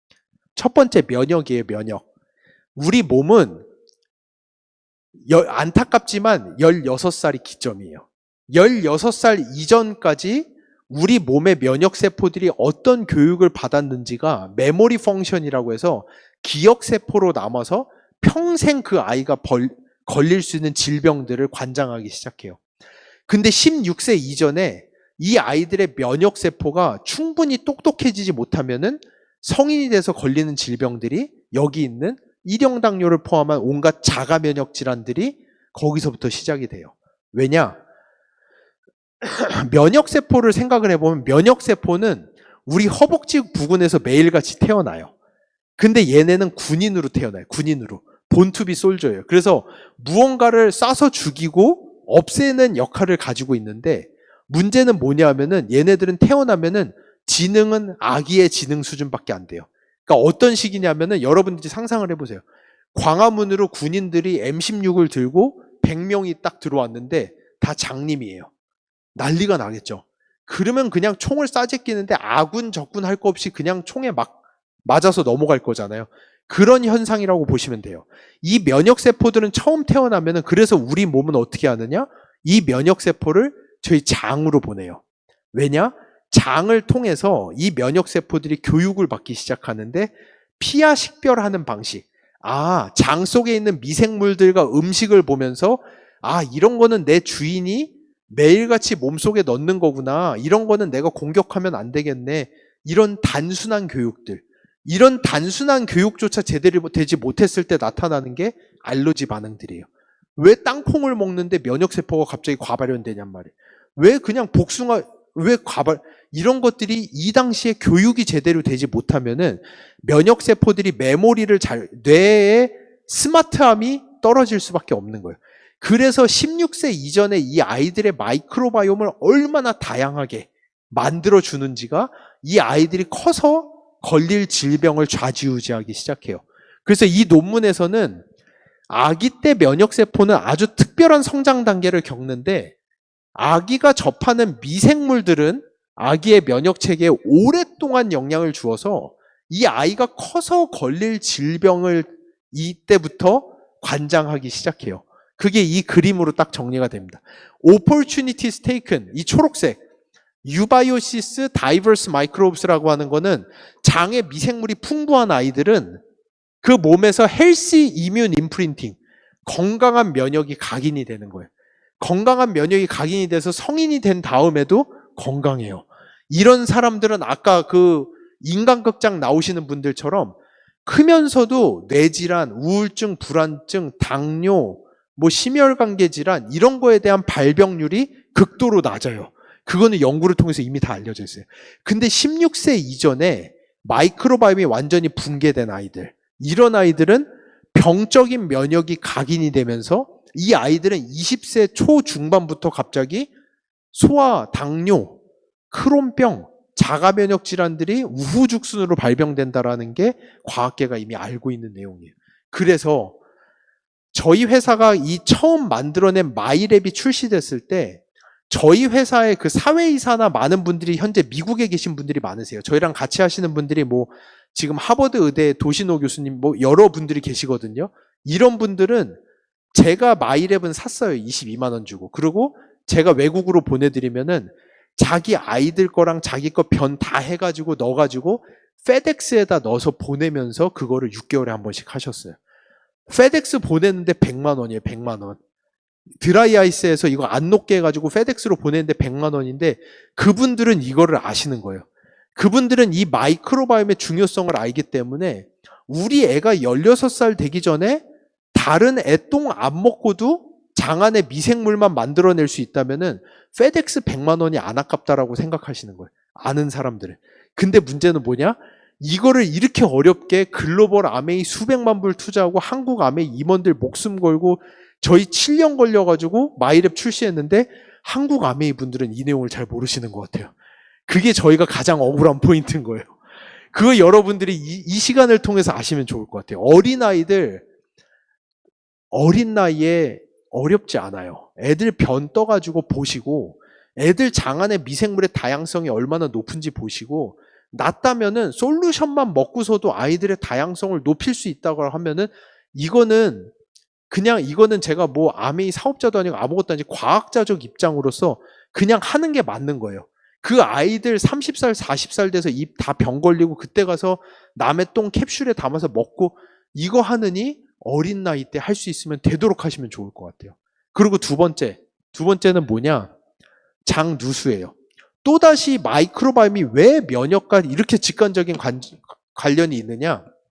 첫 번째 면역이에요, 면역. 우리 몸은 여- 안타깝지만 16살이 기점이에요. 16살 이전까지 우리 몸의 면역세포들이 어떤 교육을 받았는지가 메모리 펑션이라고 해서 기억세포로 남아서 평생 그 아이가 벌- 걸릴 수 있는 질병들을 관장하기 시작해요. 근데 16세 이전에 이 아이들의 면역 세포가 충분히 똑똑해지지 못하면은 성인이 돼서 걸리는 질병들이 여기 있는 일형당뇨를 포함한 온갖 자가 면역 질환들이 거기서부터 시작이 돼요. 왜냐? 면역 세포를 생각을 해보면 면역 세포는 우리 허벅지 부근에서 매일같이 태어나요. 근데 얘네는 군인으로 태어나요. 군인으로. 본투비 솔저예요. 그래서 무언가를 쏴서 죽이고 없애는 역할을 가지고 있는데 문제는 뭐냐 하면은 얘네들은 태어나면은 지능은 아기의 지능 수준밖에 안 돼요. 그러니까 어떤 식이냐면은 여러분들이 상상을 해보세요. 광화문으로 군인들이 M16을 들고 100명이 딱 들어왔는데 다 장님이에요. 난리가 나겠죠. 그러면 그냥 총을 쏴제끼는데 아군 적군 할 거 없이 그냥 총에 막 맞아서 넘어갈 거잖아요. 그런 현상이라고 보시면 돼요. 이 면역 세포들은 처음 태어나면은 그래서 우리 몸은 어떻게 하느냐? 이 면역 세포를 저희 장으로 보내요. 왜냐? 장을 통해서 이 면역 세포들이 교육을 받기 시작하는데 피하 식별하는 방식. 아, 장 속에 있는 미생물들과 음식을 보면서 아, 이런 거는 내 주인이 매일같이 몸속에 넣는 거구나. 이런 거는 내가 공격하면 안 되겠네. 이런 단순한 교육들. 이런 단순한 교육조차 제대로 되지 못했을 때 나타나는 게 알러지 반응들이에요. 왜 땅콩을 먹는데 면역세포가 갑자기 과발현되냔 말이에요. 왜 그냥 복숭아, 왜 과발, 이런 것들이 이 당시에 교육이 제대로 되지 못하면은 면역세포들이 메모리를 잘, 뇌의 스마트함이 떨어질 수밖에 없는 거예요. 그래서 16세 이전에 이 아이들의 마이크로바이옴을 얼마나 다양하게 만들어 주는지가 이 아이들이 커서 걸릴 질병을 좌지우지하기 시작해요. 그래서 이 논문에서는 아기 때 면역세포는 아주 특별한 성장 단계를 겪는데 아기가 접하는 미생물들은 아기의 면역 체계에 오랫동안 영향을 주어서 이 아이가 커서 걸릴 질병을 이때부터 관장하기 시작해요. 그게 이 그림으로 딱 정리가 됩니다. opportunities taken 이 초록색 유바이오시스 다이버스 마이크로브스라고 하는 거는 장에 미생물이 풍부한 아이들은 그 몸에서 헬시 이뮨 임프린팅 건강한 면역이 각인이 되는 거예요. 건강한 면역이 각인이 돼서 성인이 된 다음에도 건강해요. 이런 사람들은 아까 그 인간극장 나오시는 분들처럼 크면서도 뇌질환, 우울증, 불안증, 당뇨, 뭐 심혈관계 질환 이런 거에 대한 발병률이 극도로 낮아요. 그거는 연구를 통해서 이미 다 알려져 있어요. 근데 16세 이전에 마이크로바이옴이 완전히 붕괴된 아이들, 이런 아이들은 병적인 면역이 각인이 되면서 이 아이들은 20세 초중반부터 갑자기 소아, 당뇨, 크론병, 자가 면역 질환들이 우후죽순으로 발병된다라는 게 과학계가 이미 알고 있는 내용이에요. 그래서 저희 회사가 이 처음 만들어낸 마이랩이 출시됐을 때 저희 회사의 그 사회이사나 많은 분들이 현재 미국에 계신 분들이 많으세요. 저희랑 같이 하시는 분들이 뭐 지금 하버드 의대 도신호 교수님 뭐 여러 분들이 계시거든요. 이런 분들은 제가 마이랩은 샀어요. 22만 원 주고. 그리고 제가 외국으로 보내드리면은 자기 아이들 거랑 자기 거 변 다 해가지고 넣어가지고 페덱스에다 넣어서 보내면서 그거를 6개월에 한 번씩 하셨어요. 페덱스 보냈는데 100만 원이에요. 100만 원. 드라이 아이스에서 이거 안 녹게 해가지고 페덱스로 보냈는데 100만 원인데 그분들은 이거를 아시는 거예요. 그분들은 이 마이크로바이옴의 중요성을 알기 때문에 우리 애가 16살 되기 전에 다른 애똥 안 먹고도 장 안에 미생물만 만들어낼 수 있다면은 페덱스 100만 원이 안 아깝다라고 생각하시는 거예요. 아는 사람들은. 근데 문제는 뭐냐? 이거를 이렇게 어렵게 글로벌 아메이 수백만 불 투자하고 한국 아메이 임원들 목숨 걸고 저희 7년 걸려가지고 마이랩 출시했는데 한국 아메이 분들은 이 내용을 잘 모르시는 것 같아요. 그게 저희가 가장 억울한 포인트인 거예요. 그거 여러분들이 이, 이 시간을 통해서 아시면 좋을 것 같아요. 어린아이들 어린 나이에 어렵지 않아요. 애들 변 떠가지고 보시고 애들 장 안에 미생물의 다양성이 얼마나 높은지 보시고 낫다면은 솔루션만 먹고서도 아이들의 다양성을 높일 수 있다고 하면은 이거는 그냥 이거는 제가 뭐 아메이 사업자도 아니고 아무것도 아니고 과학자적 입장으로서 그냥 하는 게 맞는 거예요. 그 아이들 30살, 40살 돼서 입 다 병 걸리고 그때 가서 남의 똥 캡슐에 담아서 먹고 이거 하느니 어린 나이 때 할 수 있으면 되도록 하시면 좋을 것 같아요. 그리고 두 번째, 두 번째는 뭐냐? 장 누수예요. 또다시 마이크로바이옴이 왜 면역과 이렇게 직관적인 관, 관련이 있느냐?